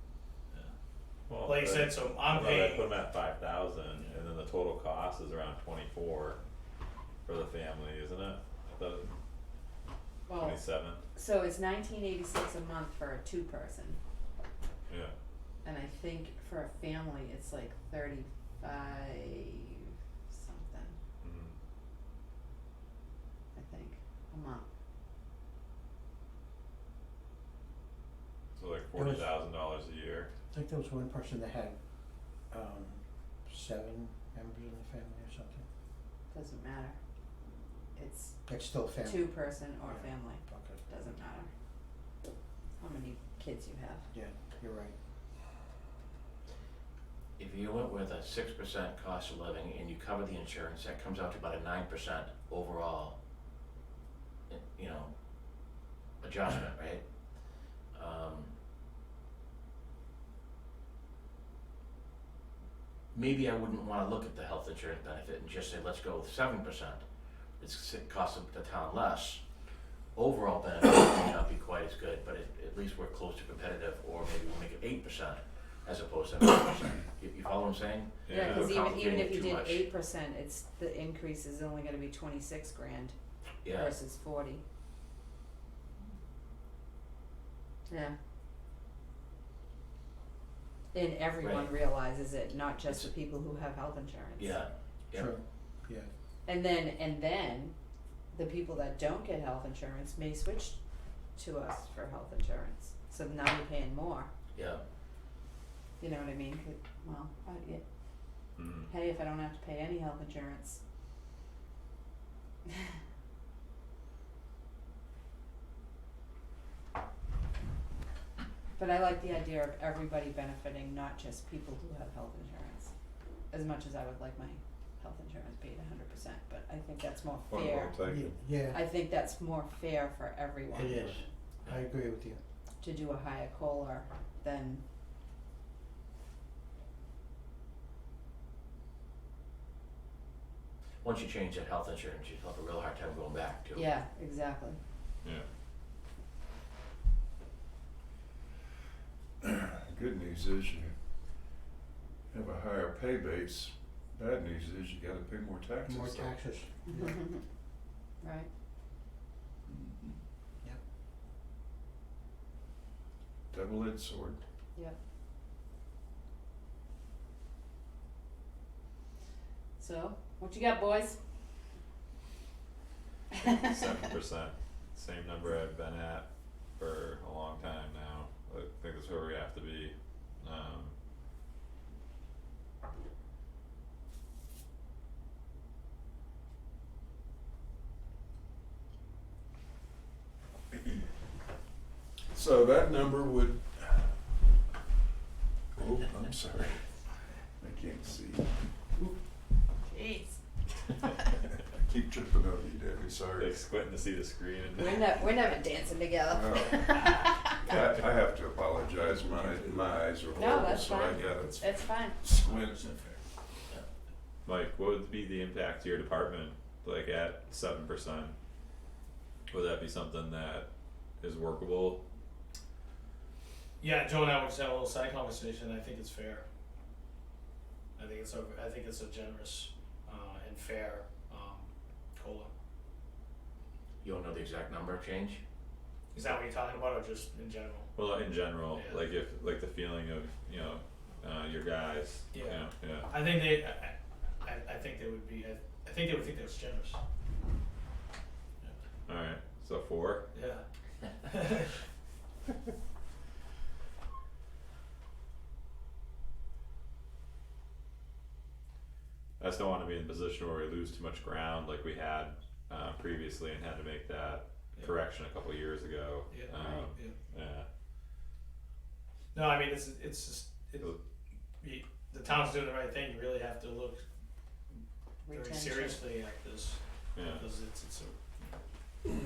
Well, Like you but- said, so I'm well, they paying- Put them at five thousand, and then the total cost is around twenty-four for the family, isn't it? I thought it was Well, twenty-seven, so it's nineteen eighty-six a month for a two-person, yeah, and I think for a family, it's like thirty-five something, mm, I think, a month. so like There forty was- thousand dollars a year, I think there was one person that had um seven members in the family or something. Doesn't matter. It's That's still a family. two-person or Yeah. family, Okay, doesn't matter. How many kids you have. yeah, you're right. If you went with a six percent cost of living and you cover the insurance, that comes out to about a nine percent overall, eh, you know, adjustment, right? Um. Maybe I wouldn't wanna look at the health insurance benefit and just say, let's go with seven percent. It's, it costs the town less. Overall benefit may not be quite as good, but at, at least we're close to competitive, or maybe we'll make it eight percent as opposed to nine percent. You, you follow what I'm saying? Yeah, yeah, cause We're even even complicating if it you too did much. eight percent, it's, the increase is only gonna be twenty-six grand Yeah, versus forty. Yeah. And everyone Right. realizes it, not just the It's- people who have health insurance. yeah, yeah. True, yeah, And then, and then, the people that don't get health insurance may switch to us for health insurance, so now you're paying more, yeah. you know what I mean? 'Cause- Well, I, yeah, mm, hey, if I don't have to pay any health insurance. But I like the idea of everybody benefiting, not just people who have health insurance, as much as I would like my health insurance paid a hundred percent, but I think that's more Point fair. well taken. Ye- yeah, I think that's more fair for it everyone is. I agree with you. to do a higher COLA than Once you change that health insurance, you'd have a real hard time going back to. Yeah, exactly. yeah. Good news is you have a higher pay base. Bad news is you gotta pay more taxes. More though. taxes, yeah. Right, Mhm. Yep. Double-edged sword. so what you got, boys? seven percent, same number I've been at for a long time now, I think that's where we have to be, um. So that number would, oh, I'm sorry, I can't see. Jeez. I keep tripping over you, Debbie, sorry. Like squinting to see the screen and. We're never, we're never dancing together. I, I have to apologize, my, my eyes are No, horrible, that's so I fine. gotta It's fine. squint. Like, what would be the impact to your department, like at seven percent? Would that be something that is workable? Yeah, Joe and I were just having a little side conversation. I think it's fair. I think it's a I think it's a generous uh, and fair um, cola. You don't know the exact number change? Is that what you're talking about, or just in general? Well, in general, Yeah. like if, like the feeling of, you know, uh, your guys, you Yeah. know, yeah, I think they. I, I, I think they would be. I, I think they would think that's generous. alright, so four, Yeah. I just don't wanna be in a position where we lose too much ground like we had, uh, previously and had to make that Yeah. correction a couple years ago, Yeah. um, Yeah. yeah, No, I mean it's it's just it, Look. you, the town's doing the right thing. You really have to look very Retention. seriously at this yeah. because it's it's a